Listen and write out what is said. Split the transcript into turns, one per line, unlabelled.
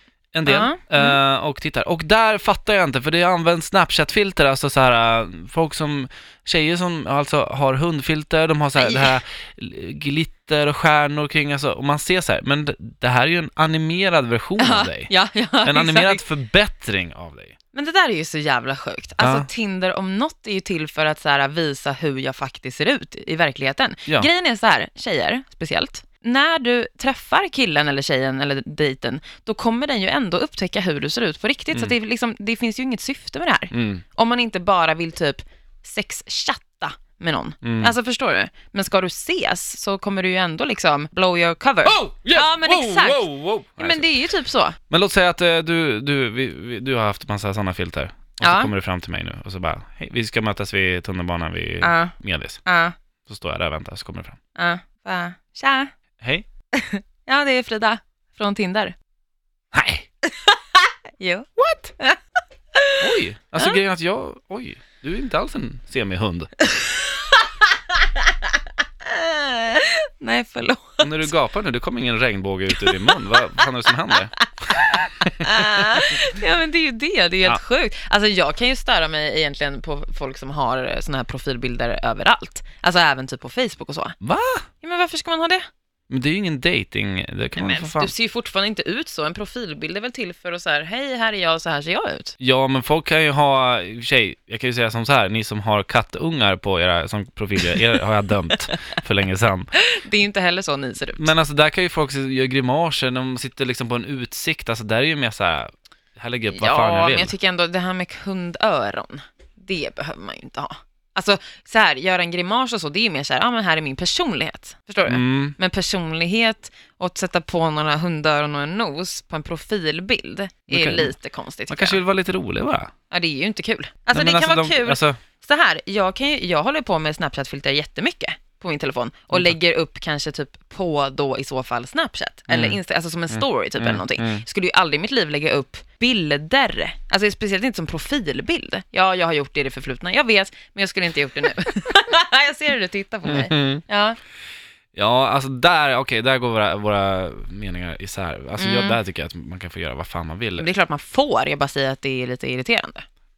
en del
Ja, mm.
eh, och tittar. Och där fattar jag inte, för det används Snapchat-filter, alltså så här, eh, folk som, tjejer som alltså har hundfilter, de har så här,
Nej.
det här glitter och stjärnor kring, alltså, och man ser så här, men det- det här är ju en animerad version av dig.
ja, ja,
En animerad
exakt.
förbättring av dig.
Men det där är ju så jävla sjukt. Alltså
Ja.
Tinder om något är ju till för att så här, visa hur jag faktiskt ser ut i verkligheten.
Ja.
Grejen är så här, tjejer speciellt, när du träffar killen eller tjejen eller dejten, då kommer den ju ändå upptäcka hur du ser ut på riktigt. Så att det, är liksom, det finns ju inget syfte med det här.
Mm.
Om man inte bara vill typ sexchatta med någon.
mm.
Alltså förstår du? Men ska du ses så kommer du ju ändå liksom blow your cover.
Oh!
Ja, men exakt. Ja, men det är ju typ så.
Men låt säga att eh, du, du, vi, vi, du har haft massa sådana filter. Och så
Ja.
kommer du fram till mig nu och så bara, hej, vi ska mötas vid tunnelbanan vid
Ja,
Medis.
ja,
Så står jag där och väntar, så kommer du fram.
ja. Va? Tja.
Hej.
Ja, det är Frida från Tinder.
Nej.
Jo.
Oj. Alltså
Äh?
grejen är att jag, oj, du är inte alls en semihund.
Nej, förlåt.
Och när du gapar nu, det kommer ingen regnbåge ut ur din mun. Vad fan är det som händer?
ja, men det är ju det. Det är ju helt
Ja.
sjukt. Alltså, jag kan ju störa mig egentligen på folk som har eh, såna här profilbilder överallt. Alltså även typ på Facebook och så.
Va?
Ja, men varför ska man ha det?
Men det är ju ingen dating. det kan man för
Men,
fan.
du ser ju fortfarande inte ut så. En profilbild är väl till för att så här, hej, här är jag och så här ser jag ut.
Ja, men folk kan ju ha, i och för sig, jag kan ju säga som så här, ni som har kattungar på era som profiler, er har jag dömt för länge sedan.
Det är ju inte heller så ni ser ut.
Men alltså där kan ju folk se- göra grimaser, de sitter liksom på en utsikt, alltså där är ju mer så här, här lägger jag upp vad fan
ja,
jag
men
vill.
jag tycker ändå det här med kundöron, det behöver man ju inte ha. Alltså, så här, göra en grimas och så, det är ju mer så här, ja ah, men här är min personlighet. Förstår du?
mm.
Men personlighet och att sätta på några hundöron och en nos på en profilbild är
kan-
lite konstigt.
Man
tycker
kanske
jag.
vill vara lite rolig bara.
Ja, det är ju inte kul. Alltså
Nej, men
det kan vara
de-
kul.
Alltså,
Så här, jag, kan ju, jag håller på med Snapchat-filter jättemycket på min telefon och
Mm.
lägger upp kanske typ på då i så fall Snapchat
Mm.
eller Insta, alltså som en story typ eller någonting. Skulle ju aldrig i mitt liv lägga upp bilder, alltså speciellt inte som profilbild. Ja, jag har gjort det i det förflutna, jag vet, men jag skulle inte ha gjort det nu. jag ser hur du tittar på
Mm.
mig. Ja,
ja, alltså där, okej, där går våra, våra meningar isär. Alltså jag, där tycker jag att man kan få göra vad fan man
men
vill.
Mm. det är klart man får, jag bara säger att det är lite irriterande.